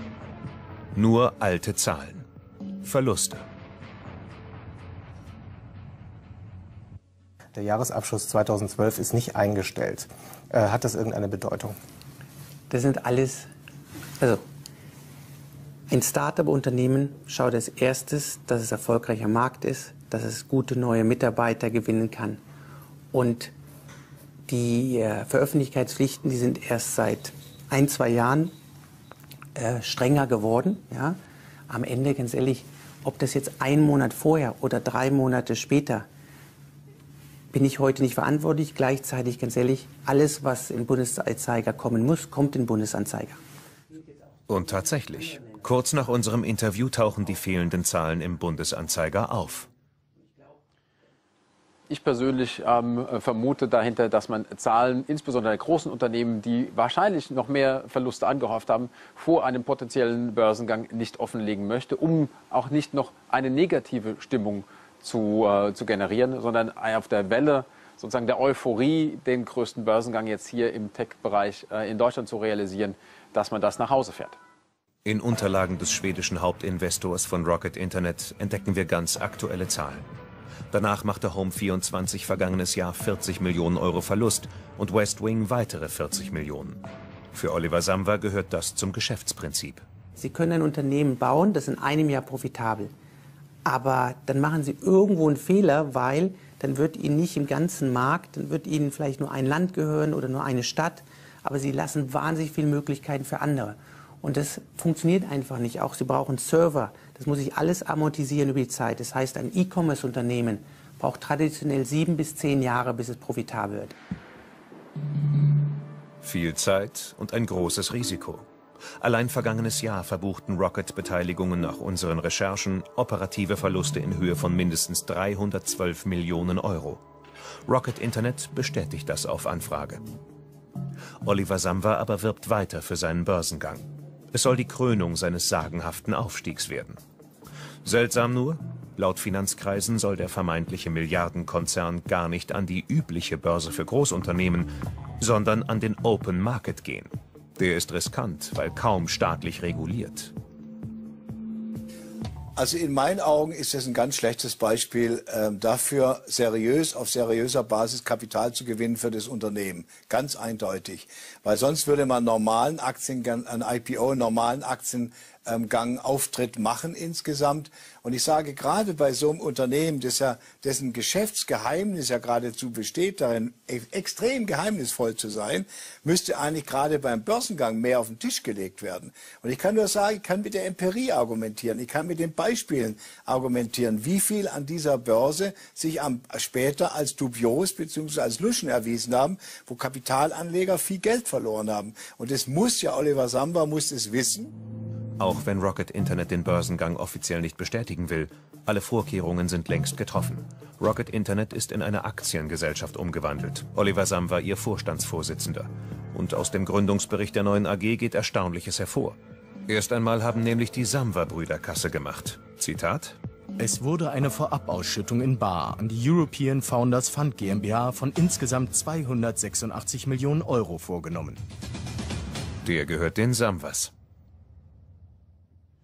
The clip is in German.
Nur alte Zahlen. Verluste. Der Jahresabschluss 2012 ist nicht eingestellt. Äh, hat das irgendeine Bedeutung? Das sind alles, also ein Start-up-Unternehmen schaut als erstes, dass es erfolgreicher Markt ist, dass es gute neue Mitarbeiter gewinnen kann. Und die äh, Veröffentlichkeitspflichten, die sind erst seit ein, zwei Jahren äh, strenger geworden. Ja? Am Ende, ganz ehrlich, ob das jetzt ein Monat vorher oder drei Monate später, bin ich heute nicht verantwortlich. Gleichzeitig, ganz ehrlich, alles, was in Bundesanzeiger kommen muss, kommt in Bundesanzeiger. Und tatsächlich, kurz nach unserem Interview tauchen die fehlenden Zahlen im Bundesanzeiger auf. Ich persönlich ähm, vermute dahinter, dass man Zahlen, insbesondere der großen Unternehmen, die wahrscheinlich noch mehr Verluste angehäuft haben, vor einem potenziellen Börsengang nicht offenlegen möchte, um auch nicht noch eine negative Stimmung zu, äh, zu generieren, sondern auf der Welle sozusagen der Euphorie, den größten Börsengang jetzt hier im Tech-Bereich äh, in Deutschland zu realisieren, dass man das nach Hause fährt. In Unterlagen des schwedischen Hauptinvestors von Rocket Internet entdecken wir ganz aktuelle Zahlen. Danach machte Home24 vergangenes Jahr 40 Millionen Euro Verlust und West Wing weitere 40 Millionen. Für Oliver Samwer gehört das zum Geschäftsprinzip. Sie können ein Unternehmen bauen, das in einem Jahr profitabel. Aber dann machen Sie irgendwo einen Fehler, weil dann wird Ihnen nicht im ganzen Markt, dann wird Ihnen vielleicht nur ein Land gehören oder nur eine Stadt, aber Sie lassen wahnsinnig viele Möglichkeiten für andere. Und das funktioniert einfach nicht. Auch Sie brauchen Server. Das muss sich alles amortisieren über die Zeit. Das heißt, ein E-Commerce-Unternehmen braucht traditionell sieben bis zehn Jahre, bis es profitabel wird. Viel Zeit und ein großes Risiko. Allein vergangenes Jahr verbuchten Rocket-Beteiligungen nach unseren Recherchen operative Verluste in Höhe von mindestens 312 Millionen Euro. Rocket Internet bestätigt das auf Anfrage. Oliver Samwer aber wirbt weiter für seinen Börsengang. Es soll die Krönung seines sagenhaften Aufstiegs werden. Seltsam nur, laut Finanzkreisen soll der vermeintliche Milliardenkonzern gar nicht an die übliche Börse für Großunternehmen, sondern an den Open Market gehen. Der ist riskant, weil kaum staatlich reguliert. Also in meinen Augen ist das ein ganz schlechtes Beispiel äh, dafür, seriös, auf seriöser Basis Kapital zu gewinnen für das Unternehmen. Ganz eindeutig. Weil sonst würde man normalen Aktien, ein IPO, normalen Aktien Gang Auftritt machen insgesamt. Und ich sage gerade bei so einem Unternehmen, das ja, dessen Geschäftsgeheimnis ja geradezu besteht, darin e-, extrem geheimnisvoll zu sein, müsste eigentlich gerade beim Börsengang mehr auf den Tisch gelegt werden. Und ich kann nur sagen, ich kann mit der Empirie argumentieren, ich kann mit den Beispielen argumentieren, wie viel an dieser Börse sich am, später als dubios bzw. als Luschen erwiesen haben, wo Kapitalanleger viel Geld verloren haben. Und das muss ja Oliver Samba muss es wissen. Auch wenn Rocket Internet den Börsengang offiziell nicht bestätigen will, alle Vorkehrungen sind längst getroffen. Rocket Internet ist in eine Aktiengesellschaft umgewandelt. Oliver Sam war ihr Vorstandsvorsitzender. Und aus dem Gründungsbericht der neuen AG geht Erstaunliches hervor. Erst einmal haben nämlich die Samwer-Brüder Kasse gemacht. Zitat. Es wurde eine Vorabausschüttung in Bar an die European Founders Fund GmbH von insgesamt 286 Millionen Euro vorgenommen. Der gehört den Samwas.